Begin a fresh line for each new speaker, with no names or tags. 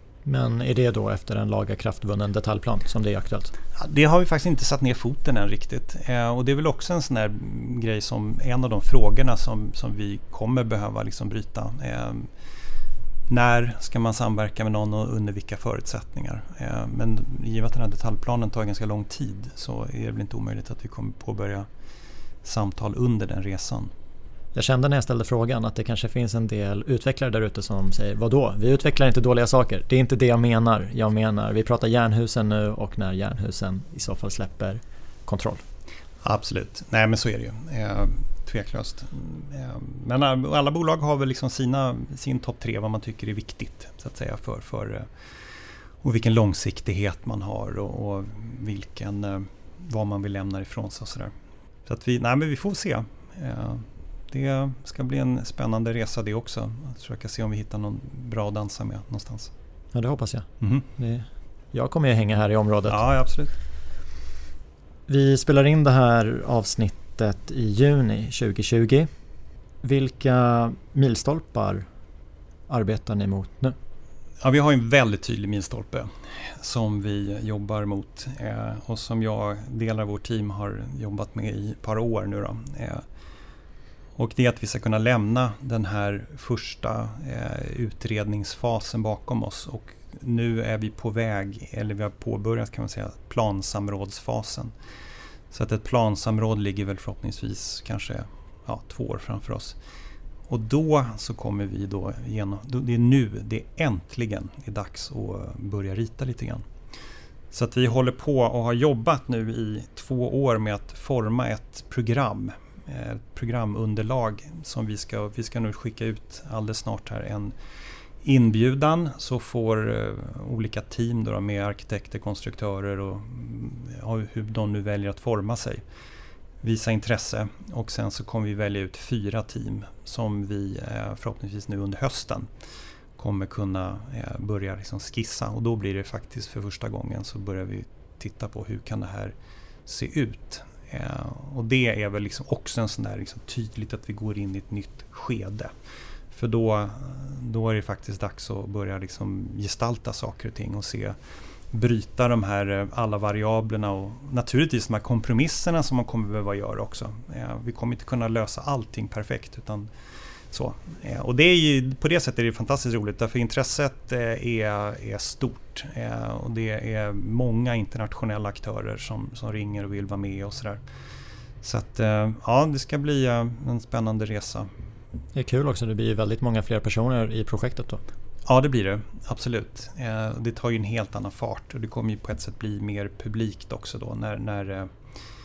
Men är det då efter en lagakraftvunnen detaljplan som det är aktuellt?
Ja, det har vi faktiskt inte satt ner foten än riktigt. Eh, och det är väl också en sån där grej som en av de frågorna som, som vi kommer behöva liksom bryta. Eh, när ska man samverka med någon och under vilka förutsättningar? Eh, men givet att den här detaljplanen tar ganska lång tid så är det väl inte omöjligt att vi kommer påbörja samtal under den resan.
Jag kände när jag ställde frågan att det kanske finns en del utvecklare där ute som säger Vadå? Vi utvecklar inte dåliga saker. Det är inte det jag menar. Jag menar, vi pratar järnhusen nu och när järnhusen i så fall släpper kontroll.
Absolut, nej men så är det ju. Eh, tveklöst. Eh, men eh, alla bolag har väl liksom sina, sin topp tre vad man tycker är viktigt så att säga för, för eh, och vilken långsiktighet man har och, och vilken, vad man vill lämna ifrån sig och sådär. Så att vi, nej, men vi får se. Det ska bli en spännande resa det också. Att försöka se om vi hittar någon bra att dansa med någonstans.
Ja, det hoppas jag. Mm. Det, jag kommer ju hänga här i området.
Ja, absolut.
Vi spelar in det här avsnittet i juni 2020. Vilka milstolpar arbetar ni mot nu?
Ja, vi har en väldigt tydlig milstolpe som vi jobbar mot eh, och som jag, delar av vårt team, har jobbat med i ett par år nu. Då. Eh, och det är att vi ska kunna lämna den här första eh, utredningsfasen bakom oss och nu är vi på väg, eller vi har påbörjat kan man säga, plansamrådsfasen. Så att ett plansamråd ligger väl förhoppningsvis kanske ja, två år framför oss. Och då så kommer vi då genom, det är nu, det är äntligen är dags att börja rita lite grann. Så att vi håller på och har jobbat nu i två år med att forma ett program. Ett programunderlag som vi ska, vi ska nu skicka ut alldeles snart här. En inbjudan så får eh, olika team då med arkitekter, konstruktörer och mm, hur de nu väljer att forma sig visa intresse och sen så kommer vi välja ut fyra team som vi eh, förhoppningsvis nu under hösten kommer kunna börja liksom skissa och då blir det faktiskt för första gången så börjar vi titta på hur kan det här se ut. Eh, och det är väl liksom också en sån där liksom tydligt att vi går in i ett nytt skede. För då, då är det faktiskt dags att börja liksom gestalta saker och ting och se bryta de här eh, alla variablerna och naturligtvis de här kompromisserna som man kommer behöva göra också. Eh, vi kommer inte kunna lösa allting perfekt utan så. Och det är ju, på det sättet är det fantastiskt roligt därför intresset eh, är, är stort. Och det är många internationella aktörer som, som ringer och vill vara med och sådär. Så att eh, ja, det ska bli en spännande resa.
Det är kul också, det blir ju väldigt många fler personer i projektet då.
Ja, det blir det. Absolut. Eh, det tar ju en helt annan fart och det kommer ju på ett sätt bli mer publikt också då när, när eh,